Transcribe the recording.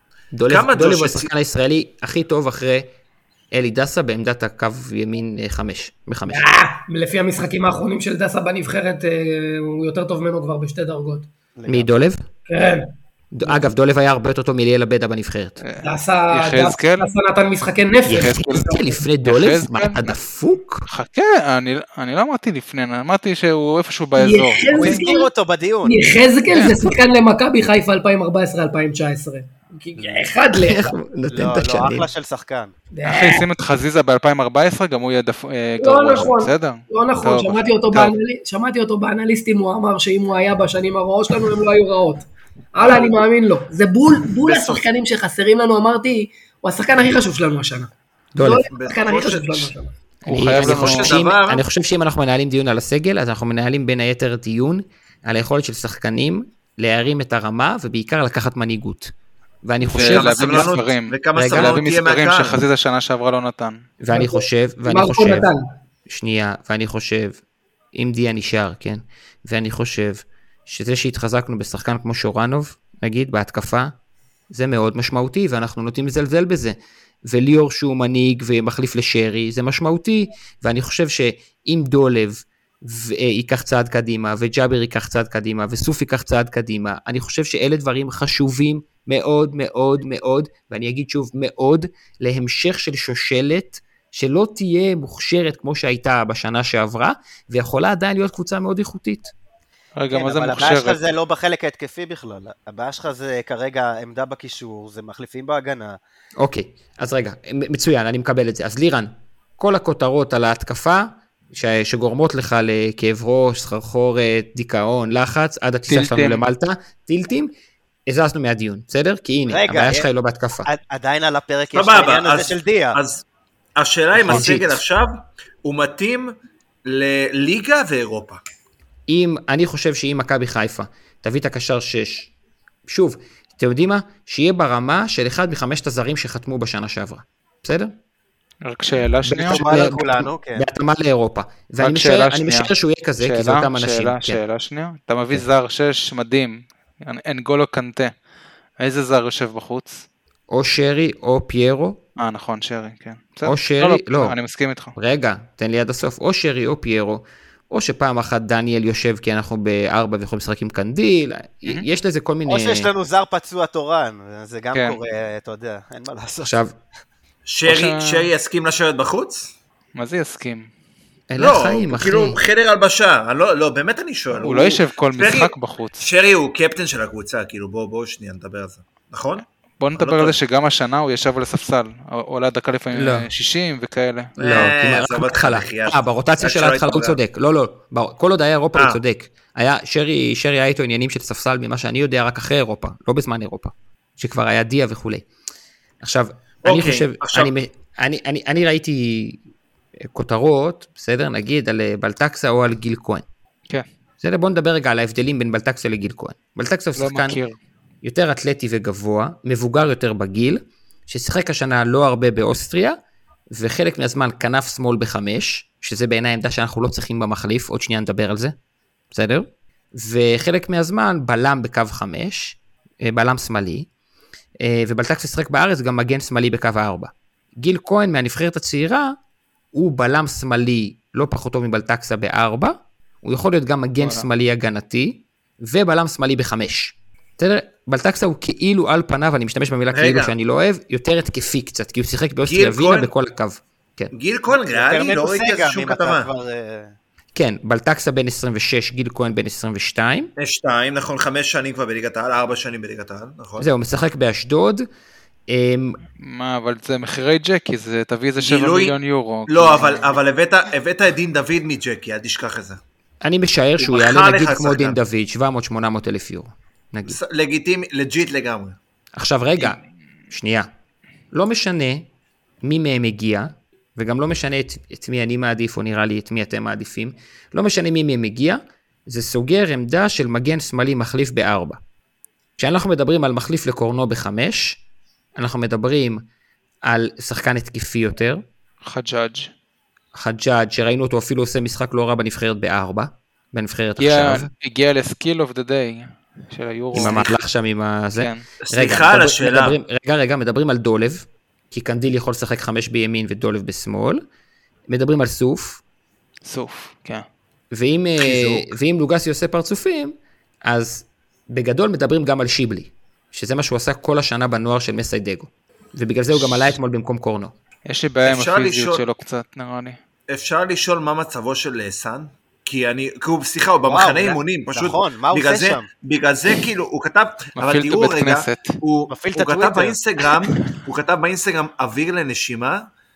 כמה דולב דולב הוא ג'וש השחקן הישראלי הכי טוב אחרי אלי דסה בעמדת הקו ימין אה, חמש, מחמש. אה, לפי המשחקים האחרונים של דסה בנבחרת, אה, הוא יותר טוב ממנו כבר בשתי דרגות. מדולב? כן, ד- אגב, דולב היה הרבה יותר טוב מליאל עבדה בנבחרת. דסה אה, יחזקאל? דסה נתן משחקי נפש. יחזקאל? יחזקאל לפני דולב? יחזקאל? מה, אתה דפוק? חכה, אני, אני לא אמרתי לפני, אני אמרתי שהוא איפשהו באזור. יחזקאל? הוא הזכיר אותו בדיון. נכון. כן. יחזקאל זה שחקן למכבי חיפה 2014-2019. כי- אחד איך לאחד. הוא לא, נותן את לא, השנים? אחלה של שחקן. אחי, שים את חזיזה ב-2014, גם הוא יהיה דפ... אה, לא גרוע, נכון. בסדר? לא נכון, טוב, שמעתי אותו, טוב. באנלי- שמעתי אותו באנליסטים, הוא אמר שאם הוא היה בשנים הרעות שלנו, הם לא היו רעות. הלאה, אני מאמין לו. זה בול, בול בסוף. השחקנים שחסרים לנו, אמרתי, הוא השחקן הכי חשוב שלנו השנה. דולב. הוא השחקן הכי חשוב שלנו השנה. הוא אני- חייב אני לנו- חושב שאם- דבר- אני חושב שאם אנחנו מנהלים דיון על הסגל, אז אנחנו מנהלים בין היתר דיון על היכולת של שחקנים להרים את הרמה, ובעיקר לקחת מנהיגות. ואני חושב, כמה ולהביא סבלנות- מספרים. וכמה רגע, סבלנות להביא תהיה מספרים מהקהל. שחזיזה שנה שעברה לא נתן. ואני חושב, ואני מרקו חושב, נתן. שנייה, ואני חושב, אם דיה נשאר, כן, ואני חושב שזה שהתחזקנו בשחקן כמו שורנוב, נגיד, בהתקפה, זה מאוד משמעותי, ואנחנו נוטים לזלזל בזה. וליאור שהוא מנהיג ומחליף לשרי, זה משמעותי, ואני חושב שאם דולב ו- אה, ייקח צעד קדימה, וג'אבר ייקח צעד קדימה, וסוף ייקח צעד קדימה, אני חושב שאלה דברים חשובים מאוד מאוד מאוד, ואני אגיד שוב, מאוד, להמשך של שושלת שלא תהיה מוכשרת כמו שהייתה בשנה שעברה, ויכולה עדיין להיות קבוצה מאוד איכותית. רגע, כן, מה זה אבל הבעיה שלך מוכשרת? זה לא בחלק ההתקפי בכלל, הבעיה שלך זה כרגע עמדה בקישור, זה מחליפים בהגנה. אוקיי, אז רגע, מ- מצוין, אני מקבל את זה. אז לירן, כל הכותרות על ההתקפה, ש... שגורמות לך לכאב ראש, סחרחורת, דיכאון, לחץ, עד הטיסה שלנו טילטים. למלטה, טילטים, הזזנו מהדיון, בסדר? כי הנה, רגע, הבעיה אה, שלך היא לא בהתקפה. עד- עדיין על הפרק יש את סבבה, העניין הזה אז- של דיה. אז השאלה אם נכון. הסגל אוקיי. ג'יט. עכשיו הוא מתאים לליגה ואירופה. אם, אני חושב שאם מכבי חיפה תביא את הקשר 6, שוב, אתם יודעים מה? שיהיה ברמה של אחד מחמשת הזרים שחתמו בשנה שעברה, בסדר? רק שאלה שנייה. בתומה ב- לכולנו, כן. בהתאמה לאירופה. ואני רק שאלה משער, אני שנייה. משער שהוא יהיה כזה, כי זה שאלה, אותם אנשים. שאלה, כן. שאלה שנייה. אתה מביא זר שש, מדהים, אנגולו קנטה. איזה זר יושב בחוץ? או שרי או פיירו, אה, נכון, שרי, כן. או שרי, לא. אני מסכים איתך. רגע, תן לי עד הסוף, או שרי או פיירו, או שפעם אחת דניאל יושב כי אנחנו בארבע ויכולים לשחק עם קנדיל, יש לזה כל מיני... או שיש לנו זר פצוע תורן, זה גם כן. קורה, אתה יודע, אין מה לעשות. עכשיו, שרי או ש- שרי יסכים לשבת בחוץ? מה זה יסכים? אלה לא, החיים, הוא אחי. כאילו חדר הלבשה, אני לא, לא, באמת אני שואל. הוא לא יושב כל שרי- משחק בחוץ. שרי הוא קפטן של הקבוצה, כאילו בוא, בוא שנייה נדבר על זה, נכון? בוא לא נדבר על טוב. זה שגם השנה הוא ישב על הספסל. הוא עלה דקה לפעמים לא. אה, 60 וכאלה. לא, אה, כמעט עזוב רק אותך, בהתחלה. בחייאת. אה, ברוטציה רק של שלא ההתחלה הוא התמודד. צודק. לא, לא, בר- כל עוד היה אירופה הוא אה. צודק. היה, שרי, שרי היה איתו עניינים של ספסל ממה שאני יודע רק אחרי אירופה, לא בזמן אירופה. שכבר היה דיה וכולי. עכשיו, אני אוקיי, חושב, עכשיו- אני, אני, אני, אני ראיתי כותרות, בסדר, נגיד, על אה, בלטקסה או על גיל כהן. כן, בסדר, בוא נדבר רגע על ההבדלים בין בלטקסה לגיל כהן. בלטקסה הוא לא שחקן מכיר. יותר אתלטי וגבוה, מבוגר יותר בגיל, ששיחק השנה לא הרבה באוסטריה, וחלק מהזמן כנף שמאל בחמש, שזה בעיניי עמדה שאנחנו לא צריכים במחליף, עוד שנייה נדבר על זה, בסדר? וחלק מהזמן בלם בקו חמש, אה, בלם שמאלי, אה, ובלטקס שיחק בארץ גם מגן שמאלי בקו הארבע. גיל כהן מהנבחרת הצעירה, הוא בלם שמאלי לא פחות טוב מבלטקסה בארבע, הוא יכול להיות גם מגן וואלה. שמאלי הגנתי, ובלם שמאלי בחמש. בסדר? בלטקסה הוא כאילו על פניו, אני משתמש במילה רגע. כאילו שאני לא אוהב, יותר התקפי קצת, כי הוא שיחק באוסטריה ווינה כהן- בכל הקו. כן. גיל כהן ריאלי, יותר לא ראיתי מנוסה איזה גם, שום אם אתה כתבה. כבר, אה, כן, בלטקסה בן 26, גיל כהן בן 22. יש שתיים, נכון, חמש שנים כבר בליגת העל, ארבע שנים בליגת העל, נכון? זהו, משחק באשדוד. אמ, מה, אבל זה מחירי ג'קי, זה תביא איזה 7 גילוי- מיליון יורו. כאילו, לא, אבל, אבל הבאת, הבאת את דין דוד מג'קי, אל תשכח את זה. אני משער שהוא מכר יעלה לך נגיד כמו שחקן. דין דוד, 700-800 אלף יורו. נגיד. ס- לגיטימי, לג'יט לגמרי. עכשיו רגע, שנייה. לא משנה מי מהם הגיע, וגם לא משנה את, את מי אני מעדיף, או נראה לי את מי אתם מעדיפים, לא משנה מי מהם הגיע, זה סוגר עמדה של מגן שמאלי מחליף בארבע. כשאנחנו מדברים על מחליף לקורנו בחמש, אנחנו מדברים על שחקן התקפי יותר, חג'אג'. חג'אג' שראינו אותו אפילו עושה משחק לא רע בנבחרת בארבע, בנבחרת הגיע- עכשיו, הגיע לסקיל אוף דה דיי של היורו. עם המהלך שם עם הזה. כן. רגע, סליחה על מדבר- השאלה. מדברים, רגע, רגע, מדברים על דולב, כי קנדיל יכול לשחק חמש בימין ודולב בשמאל. מדברים על סוף, סוף, כן. ואם, אה, חיזוק. ואם לוגסי עושה פרצופים, אז בגדול מדברים גם על שיבלי, שזה מה שהוא עשה כל השנה בנוער של מסיידגו. ובגלל זה הוא גם עלה אתמול במקום קורנו. יש לי בעיה עם אפשר הפיזיות לשאול- שלו קצת, נראה לי. אפשר לשאול מה מצבו של אה, סאן? כי אני, כי הוא, סליחה, הוא במחנה אולי- אימונים, פשוט, נכון, מה הוא בגלל עושה זה- שם? בגלל זה כאילו, הוא כתב, אבל מפעיל את תראו הבית רגע, כנסת. הוא מפעיל את הוא כתב הטוויטר. באינסטגרם, הוא כתב באינסטגרם אוויר לנשימה,